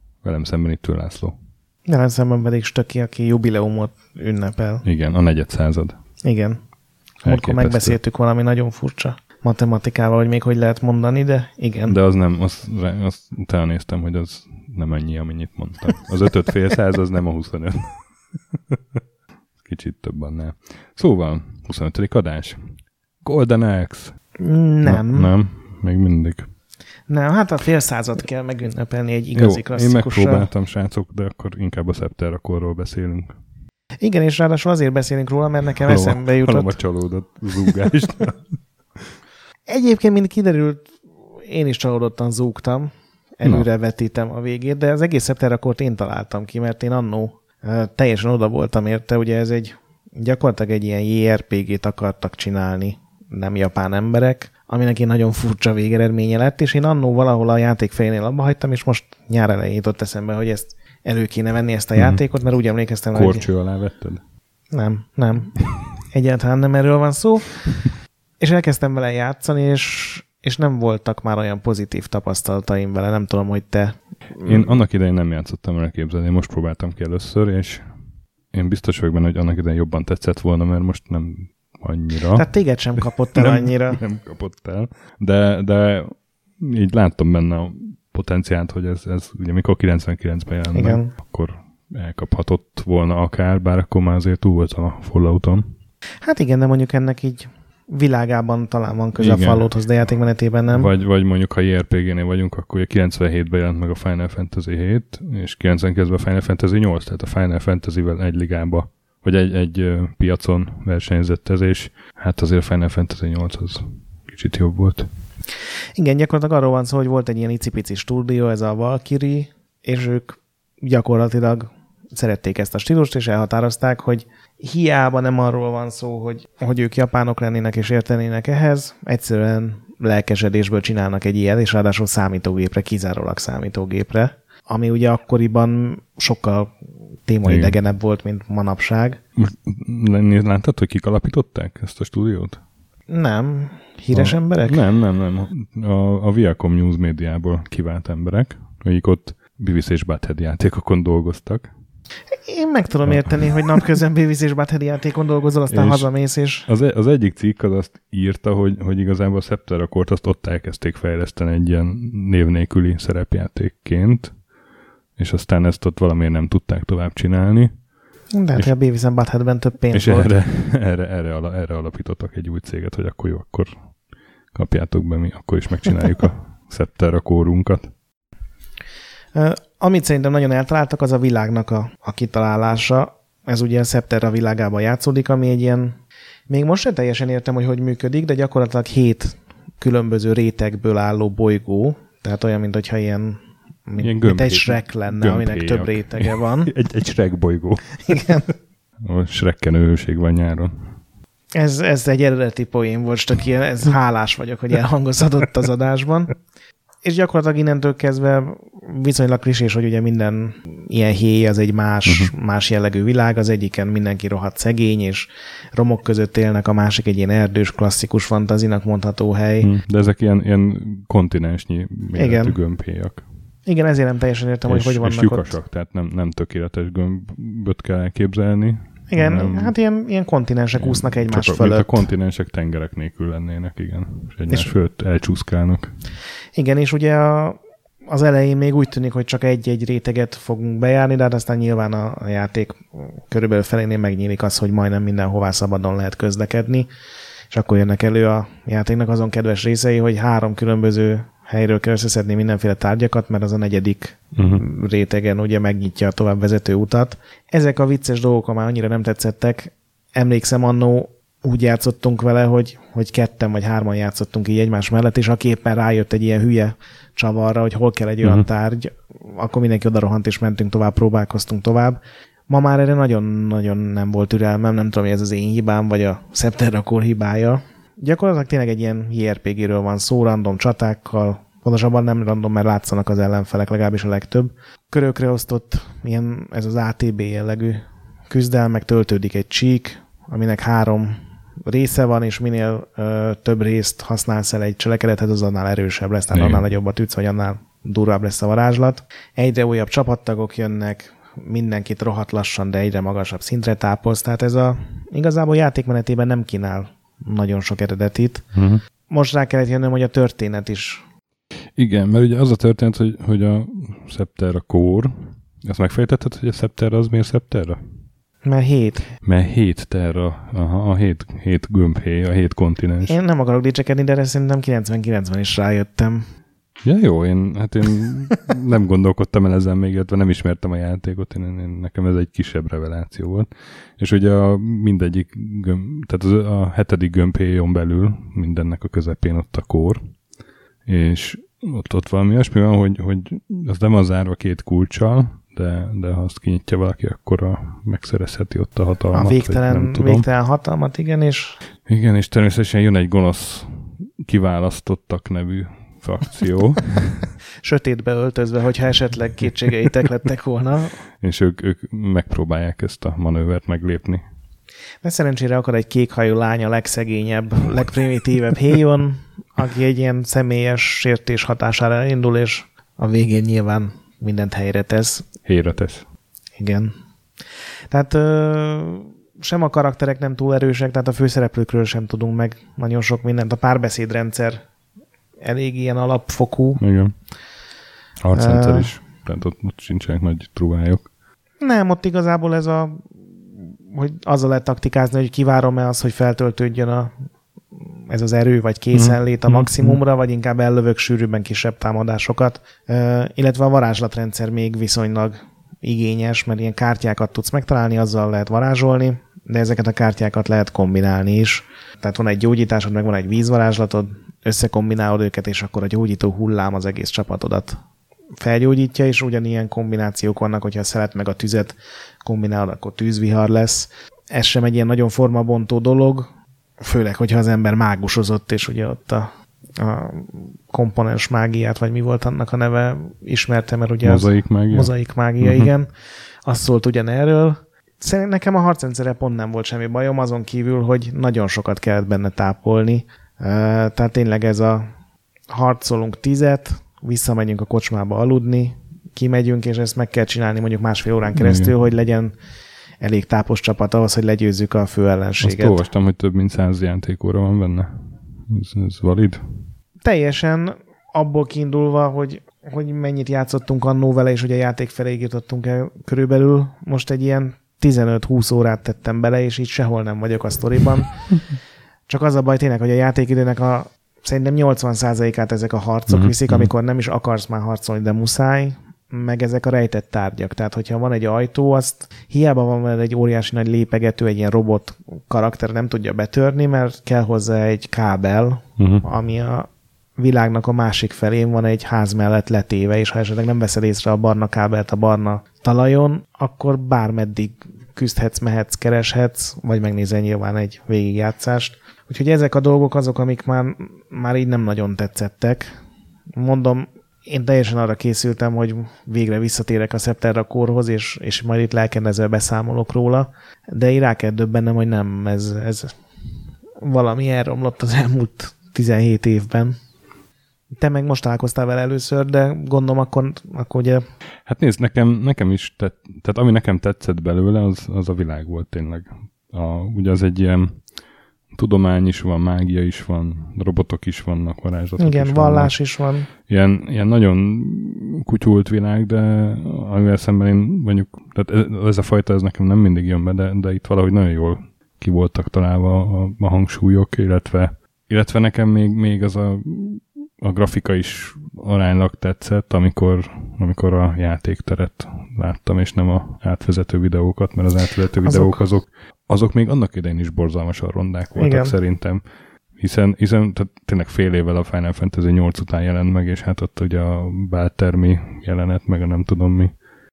Velem szemben itt László. Velem szemben pedig Stöki, aki jubileumot ünnepel. Igen, a negyed század. Igen. Akkor megbeszéltük valami nagyon furcsa matematikával, hogy még hogy lehet mondani, de igen. De az nem, azt, azt utána néztem, hogy az nem ennyi, amennyit mondtam. Az ötöt fél száz, az nem a 25. Kicsit több annál. Szóval, 25. adás. Golden Axe. Nem. Na, nem, még mindig. Nem, hát a fél század kell megünnepelni egy igazi Jó, klasszikussal. én megpróbáltam, srácok, de akkor inkább a Szepter akkorról beszélünk. Igen, és ráadásul azért beszélünk róla, mert nekem halom, eszembe jutott. Halom a csalódott zúgást. Egyébként, mint kiderült, én is csalódottan zúgtam, előre Na. vetítem a végét, de az egész akkor én találtam ki, mert én annó teljesen oda voltam érte, ugye ez egy gyakorlatilag egy ilyen JRPG-t akartak csinálni, nem japán emberek, aminek egy nagyon furcsa végeredménye lett, és én annó valahol a játék fejénél abba hagytam, és most nyár elején jutott eszembe, hogy ezt elő kéne venni ezt a hmm. játékot, mert úgy emlékeztem, hogy... Korcső alá vetted? Nem, nem. Egyáltalán nem erről van szó. És elkezdtem vele játszani, és, és nem voltak már olyan pozitív tapasztalataim vele, nem tudom, hogy te... Én annak idején nem játszottam vele képzelni, most próbáltam ki először, és én biztos vagyok benne, hogy annak idején jobban tetszett volna, mert most nem annyira. Tehát téged sem kapott el nem, annyira. Nem kapott el, de, de így láttam benne a potenciált, hogy ez, ez ugye mikor 99-ben jelent Igen. akkor elkaphatott volna akár, bár akkor már azért túl voltam a Fallouton. Hát igen, de mondjuk ennek így világában talán van köze Igen. a Fallouthoz, de játékmenetében nem. Vagy, vagy mondjuk, ha JRPG-nél vagyunk, akkor ugye 97-ben jelent meg a Final Fantasy 7, és 92-ben a Final Fantasy 8, tehát a Final Fantasy-vel egy ligába, vagy egy, egy piacon versenyzett ez, és hát azért a Final Fantasy 8 az kicsit jobb volt. Igen, gyakorlatilag arról van szó, hogy volt egy ilyen icipici stúdió, ez a Valkyrie, és ők gyakorlatilag szerették ezt a stílust, és elhatározták, hogy hiába nem arról van szó, hogy, hogy ők japánok lennének és értenének ehhez, egyszerűen lelkesedésből csinálnak egy ilyet, és ráadásul számítógépre, kizárólag számítógépre, ami ugye akkoriban sokkal témaidegenebb volt, mint manapság. Most láttad, hogy kik alapították ezt a stúdiót? Nem. Híres a, emberek? Nem, nem, nem. A, a Viacom News médiából kivált emberek, akik ott Beavis és Butthead játékokon dolgoztak. Én meg tudom érteni, hogy napközben Beavis és Butthead játékon dolgozol, aztán és hazamész, és... Az, az egyik cikk az azt írta, hogy, hogy igazából a Scepter Accord azt ott elkezdték fejleszteni egy ilyen név nélküli szerepjátékként, és aztán ezt ott valamiért nem tudták tovább csinálni. De hát a Beavis and Buttheadben több pénz és volt. Erre, erre, erre, erre alapítottak egy új céget, hogy akkor jó, akkor kapjátok be mi, akkor is megcsináljuk a Scepter kórunkat. Amit szerintem nagyon eltaláltak, az a világnak a, a kitalálása. Ez ugye a Scepter világában játszódik, ami egy ilyen, még most sem teljesen értem, hogy hogy működik, de gyakorlatilag hét különböző rétegből álló bolygó, tehát olyan, mint hogyha ilyen mint, Ilyen mint egy Shrek lenne, gömbhéjak. aminek több rétege van. egy, egy Shrek bolygó. Igen. A Shrekken őség van nyáron. Ez, ez egy eredeti poén volt, csak ilyen, ez hálás vagyok, hogy elhangozhatott az adásban és gyakorlatilag innentől kezdve viszonylag klisés, hogy ugye minden ilyen héj az egy más, uh-huh. más jellegű világ, az egyiken mindenki rohadt szegény, és romok között élnek, a másik egy ilyen erdős, klasszikus fantazinak mondható hely. Uh-huh. De ezek ilyen, ilyen kontinensnyi méretű gömbhéjak. Igen, ezért nem teljesen értem, és, hogy hogy vannak és lyukasak, ott. tehát nem, nem tökéletes gömböt kell elképzelni. Igen, nem, hát ilyen, ilyen kontinensek úsznak egymás csak, fölött. Mint a kontinensek tengerek nélkül lennének, igen. És egymás és, fölött elcsúszkálnak. Igen, és ugye a, az elején még úgy tűnik, hogy csak egy-egy réteget fogunk bejárni, de hát aztán nyilván a, a játék körülbelül felénél megnyílik az, hogy majdnem mindenhová szabadon lehet közlekedni, és akkor jönnek elő a játéknak azon kedves részei, hogy három különböző helyről kell összeszedni mindenféle tárgyakat, mert az a negyedik uh-huh. rétegen ugye megnyitja a tovább vezető utat. Ezek a vicces dolgok már annyira nem tetszettek. Emlékszem annó úgy játszottunk vele, hogy, hogy ketten vagy hárman játszottunk így egymás mellett, és aki éppen rájött egy ilyen hülye csavarra, hogy hol kell egy olyan uh-huh. tárgy, akkor mindenki oda rohant, és mentünk tovább, próbálkoztunk tovább. Ma már erre nagyon-nagyon nem volt türelmem, nem tudom, hogy ez az én hibám, vagy a Scepter hibája. Gyakorlatilag tényleg egy ilyen JRPG-ről van szó, random csatákkal, Pontosabban nem random, mert látszanak az ellenfelek, legalábbis a legtöbb. Körökre osztott ilyen, ez az ATB jellegű küzdelmek, töltődik egy csík, aminek három része van, és minél ö, több részt használsz el egy cselekedethez, az annál erősebb lesz, tehát annál nagyobb a tűz, vagy annál durvább lesz a varázslat. Egyre újabb csapattagok jönnek, mindenkit rohadt lassan, de egyre magasabb szintre tápolsz, tehát ez a igazából játékmenetében nem kínál nagyon sok eredetit. Uh-huh. Most rá kellett jönnöm, hogy a történet is. Igen, mert ugye az a történet, hogy, hogy a Scepter a kór, ezt megfejtetted, hogy a Scepter az miért Scepterra? Mert hét. Mert hét terra, aha, a hét, hét gömbhé, a hét kontinens. Én nem akarok dicsekedni, de szerintem 99-ben is rájöttem. Ja, jó, én, hát én nem gondolkodtam el ezen még, illetve nem ismertem a játékot, én, én, nekem ez egy kisebb reveláció volt. És ugye a mindegyik, gömb, tehát az, a hetedik gömbhéjon belül mindennek a közepén ott a kór, és ott, ott valami olyasmi van, hogy, hogy az nem az zárva két kulcsal, de, de ha azt kinyitja valaki, akkor a, megszerezheti ott a hatalmat. A végtelen, nem tudom. végtelen hatalmat, igen, és... Igen, és természetesen jön egy gonosz kiválasztottak nevű frakció. Sötétbe öltözve, hogyha esetleg kétségeitek lettek volna. és ők, ők megpróbálják ezt a manővert meglépni. De szerencsére akar egy kékhajú lány a legszegényebb, legprimitívebb héjon, aki egy ilyen személyes sértés hatására indul, és a végén nyilván mindent helyre tesz. Helyre tesz. Igen. Tehát ö, sem a karakterek nem túl erősek, tehát a főszereplőkről sem tudunk meg nagyon sok mindent. A párbeszédrendszer elég ilyen alapfokú. Igen. Harcrendszer uh, is. Tehát ott, ott sincsenek nagy trúvályok. Nem, ott igazából ez a hogy azzal lehet taktikázni, hogy kivárom-e az, hogy feltöltődjön a, ez az erő vagy készenlét a mhm. maximumra, vagy inkább ellövök sűrűbben kisebb támadásokat. Uh, illetve a varázslatrendszer még viszonylag igényes, mert ilyen kártyákat tudsz megtalálni, azzal lehet varázsolni, de ezeket a kártyákat lehet kombinálni is. Tehát van egy gyógyításod, meg van egy vízvarázslatod, összekombinálod őket, és akkor a gyógyító hullám az egész csapatodat felgyógyítja, és ugyanilyen kombinációk vannak, hogyha szelet meg a tüzet kombinálod, akkor tűzvihar lesz. Ez sem egy ilyen nagyon formabontó dolog, főleg, hogyha az ember mágusozott, és ugye ott a, a komponens mágiát, vagy mi volt annak a neve, ismertem, mert ugye mozaik mágia, mozaik mágia uh-huh. igen. Azt szólt ugyanerről. Szerintem nekem a harcrendszere pont nem volt semmi bajom, azon kívül, hogy nagyon sokat kellett benne tápolni. Tehát tényleg ez a harcolunk tizet, visszamegyünk a kocsmába aludni, kimegyünk, és ezt meg kell csinálni mondjuk másfél órán keresztül, Igen. hogy legyen elég tápos csapat ahhoz, hogy legyőzzük a fő ellenséget. Azt olvastam, hogy több mint száz játékóra van benne. Ez, ez valid? Teljesen abból kiindulva, hogy, hogy mennyit játszottunk annó vele, és hogy a játék felé jutottunk el körülbelül. Most egy ilyen 15-20 órát tettem bele, és így sehol nem vagyok a sztoriban. Csak az a baj tényleg, hogy a játékidőnek a szerintem 80%-át ezek a harcok mm-hmm. viszik, amikor nem is akarsz már harcolni, de muszáj, meg ezek a rejtett tárgyak. Tehát, hogyha van egy ajtó, azt hiába van vele egy óriási nagy lépegető, egy ilyen robot karakter nem tudja betörni, mert kell hozzá egy kábel, uh-huh. ami a világnak a másik felén van egy ház mellett letéve, és ha esetleg nem veszed észre a barna kábelt a barna talajon, akkor bármeddig küzdhetsz, mehetsz, kereshetsz, vagy megnézel nyilván egy végigjátszást. Úgyhogy ezek a dolgok azok, amik már, már így nem nagyon tetszettek. Mondom, én teljesen arra készültem, hogy végre visszatérek a Septerra korhoz, és, és majd itt lelkendezve beszámolok róla, de én rá kell döbbennem, hogy nem, ez, ez valami elromlott az elmúlt 17 évben. Te meg most találkoztál vele először, de gondolom akkor, akkor ugye... Hát nézd, nekem, nekem is, tett, tehát ami nekem tetszett belőle, az, az a világ volt tényleg. A, ugye az egy ilyen tudomány is van, mágia is van, robotok is vannak, varázslatok Igen, is vallás vannak. is van. Ilyen, ilyen nagyon kutyult világ, de amivel szemben én mondjuk, tehát ez, ez a fajta, ez nekem nem mindig jön be, de, de itt valahogy nagyon jól ki voltak találva a, a hangsúlyok, illetve, illetve nekem még, még az a, a grafika is aránylag tetszett, amikor, amikor a játékteret láttam, és nem a átvezető videókat, mert az átvezető azok, videók azok, azok még annak idején is borzalmasan rondák voltak Igen. szerintem. Hiszen, hiszen tehát tényleg fél évvel a Final Fantasy 8 után jelent meg, és hát ott ugye a báltermi jelenet, meg a nem tudom mi.